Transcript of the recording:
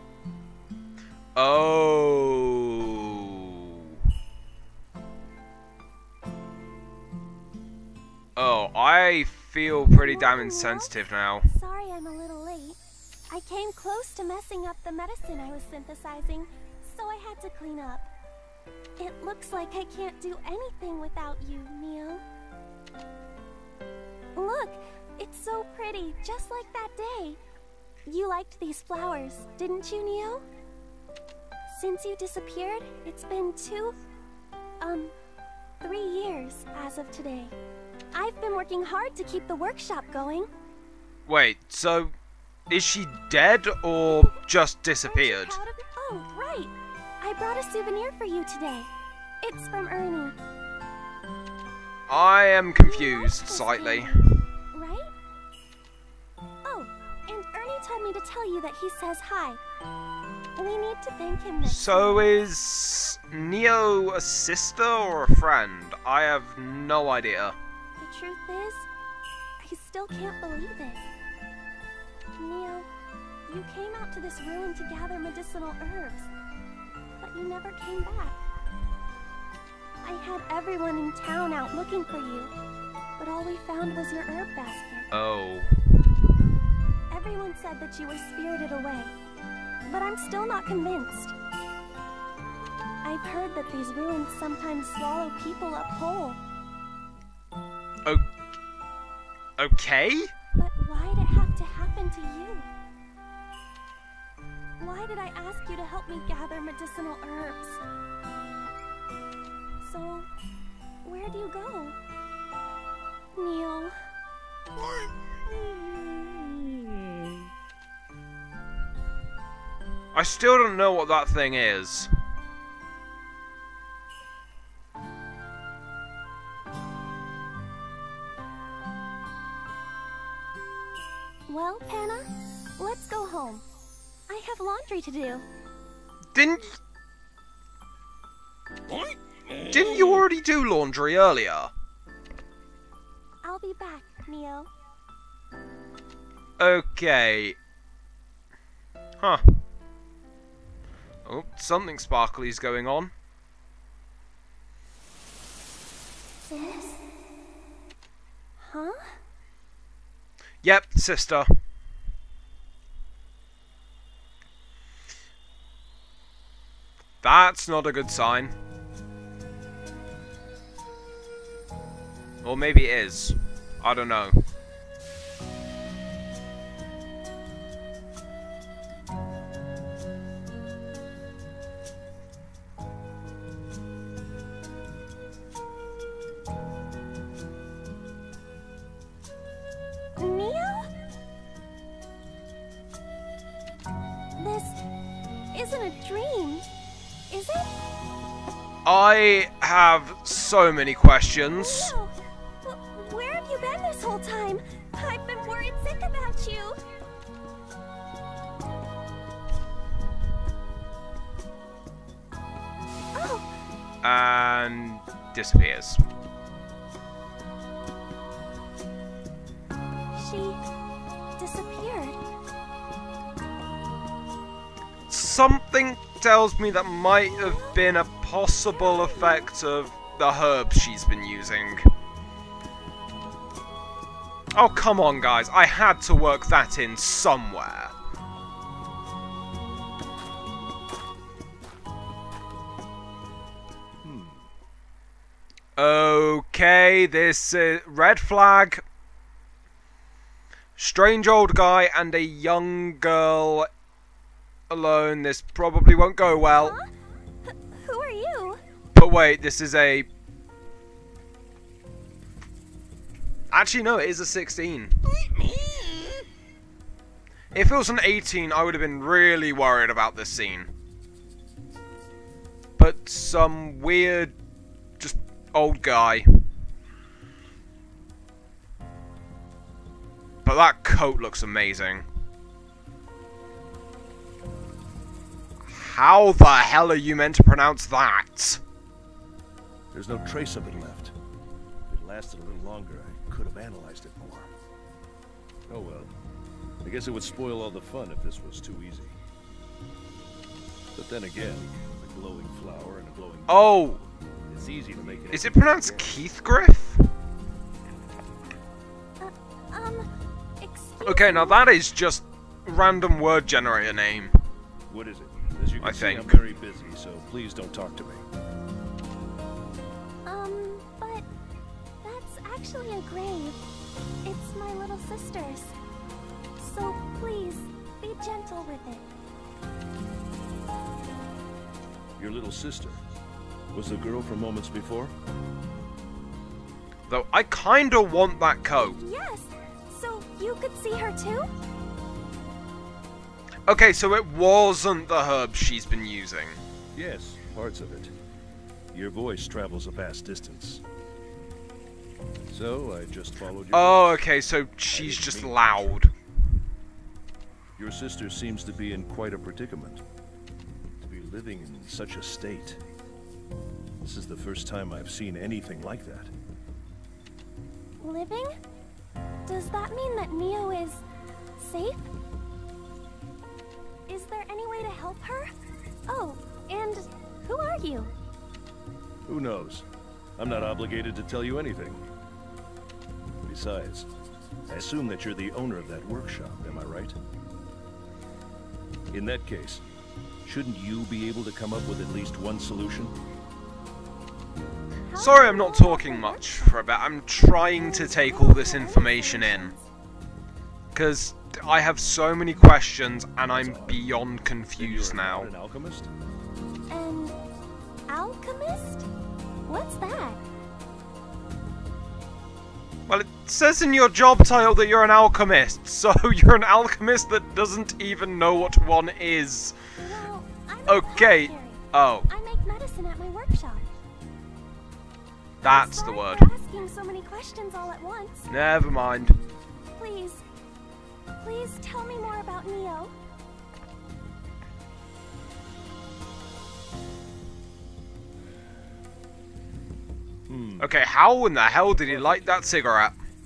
Oh. Oh, I feel pretty damn insensitive now. Sorry I'm a little late. I came close to messing up the medicine I was synthesizing, so I had to clean up. It looks like I can't do anything without you, Nio. Look, it's so pretty, just like that day. You liked these flowers, didn't you, Nio? Since you disappeared, it's been two, um, three years as of today. I've been working hard to keep the workshop going. Wait, so is she dead or just disappeared? Oh, right. I brought a souvenir for you today. It's from Ernie, I am confused slightly. right? Oh, and Ernie told me to tell you that he says hi. We need to thank him So time. is Nio a sister or a friend? I have no idea. The truth is, I still can't believe it. Nio, you came out to this ruin to gather medicinal herbs, but you never came back. I had everyone in town out looking for you, but all we found was your herb basket. Oh. Everyone said that you were spirited away, but I'm still not convinced. I've heard that these ruins sometimes swallow people up whole, O- okay? but why'd it have to happen to you? Why did I ask you to help me gather medicinal herbs? So, where do you go? Neil. I still don't know what that thing is. Well, Panna, let's go home. I have laundry to do. Didn't Didn't you already do laundry earlier? I'll be back, Nio. Okay. Huh. Oh, something sparkly's going on. Sis? Huh? Yep, sister. That's not a good sign. Or maybe it is. I don't know. Nio? This isn't a dream, is it? I have so many questions. And disappears. she disappeared. Something tells me that might have been a possible effect of the herbs she's been using. Oh, come on, guys. I had to work that in somewhere. Okay, this is red flag. Strange old guy and a young girl alone. This probably won't go well. Huh? Who are you? But wait, this is a Actually, no, it is a 16. If it was an 18, I would have been really worried about this scene. But some weird, old guy. But that coat looks amazing. How the hell are you meant to pronounce that? There's no trace of it left. If it lasted a little longer, I could have analyzed it more. Oh well. I guess it would spoil all the fun if this was too easy. But then again, a glowing flower and a glowing... Oh, It's easy to make it... is it pronounced Keithgriff? Um, Okay, now that is just random word generator name. What is it? As you can I see, I'm very busy, so please don't talk to me. Um, but that's actually a grave. It's my little sister's. So please, be gentle with it. Your little sister. Was the girl from moments before? Though I kinda want that coat. Yes, so you could see her too? Okay, so it wasn't the herb she's been using. Yes, parts of it. Your voice travels a vast distance. So, I just followed your Oh, voice. okay, so she's just loud. Your sister seems to be in quite a predicament. To be living in such a state. This is the first time I've seen anything like that. Living? Does that mean that Nio is safe? Is there any way to help her? Oh, and who are you? Who knows? I'm not obligated to tell you anything. Besides, I assume that you're the owner of that workshop, am I right? In that case, shouldn't you be able to come up with at least one solution? How Sorry I'm not talking much for a bit. I'm trying to take all this information in. Because I have so many questions and I'm beyond Then you're confused now. an alchemist? An alchemist? What's that? Well, it says in your job title that you're an alchemist, so you're an alchemist that doesn't even know what one is. Well, I'm Okay. apothecary. Oh, I make medicine at my workshop. That's the word. asking so many questions all at once. Never mind. Please, please tell me more about Nio. Hmm. Okay, how in the hell did he light that cigarette?